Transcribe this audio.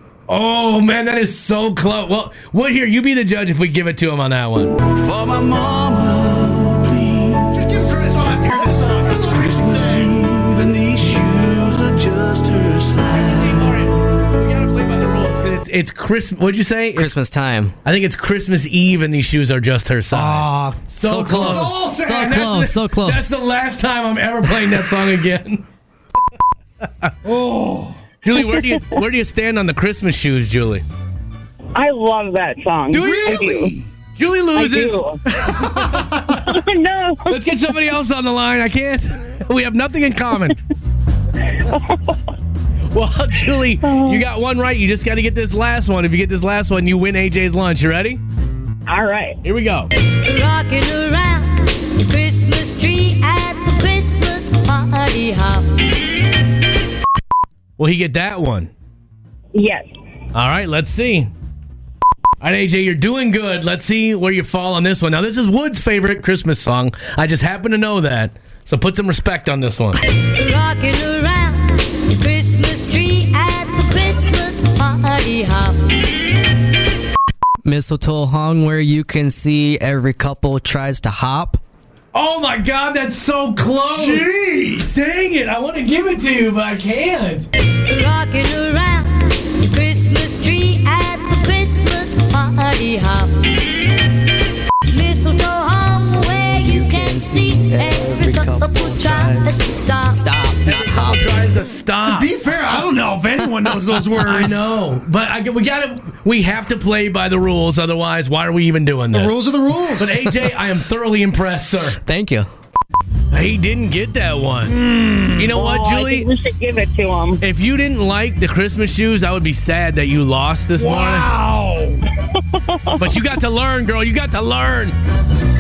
Oh man, that is so close. Well, what here? You be the judge if we give it to him on that one. For my mama, please. Just give credit so I have to hear this song. That's what I'm Christmas saying. Eve, and these shoes are just her size. We gotta play by the rules 'cause it's it's Christmas. What'd you say? It's- Christmas time. I think it's Christmas Eve, and these shoes are just her size. Ah, so, close, all so sad. close, That's so the- close. That's the last time I'm ever playing that song again. oh, Julie, where do you where do you stand on the Christmas shoes, Julie? I love that song. Do you? Julie I loses. do. no. Let's get somebody else on the line. I can't. We have nothing in common. well, Julie, you got one right. You just got to get this last one. If you get this last one, you win AJ's lunch. You ready? All right. Here we go. Rocking around the Christmas tree at the Christmas party hop. Will he get that one? Yes. All right, let's see. All right, AJ, you're doing good. Let's see where you fall on this one. Now, this is Wood's favorite Christmas song. I just happen to know that. So put some respect on this one. Rocking around the Christmas tree at the Christmas party hop. mistletoe hung where you can see every couple tries to hop. Oh my god, that's so close. Jeez. Dang it. I want to give it to you, but I can't. Rocking around the Christmas tree at the Christmas party hop. Mistletoe hung where you can see every couple tries to stop. Stop, not hop. Tries to stop. Be fair. I don't know if anyone knows those words. I know, but I, we got to we have to play by the rules. Otherwise, why are we even doing this? The rules are the rules. But AJ, I am thoroughly impressed, sir. Thank you. He didn't get that one. you know what, I think Julie? we should give it to him. If you didn't like the Christmas shoes, I would be sad that you lost this wow. morning. But you got to learn, girl. You got to learn.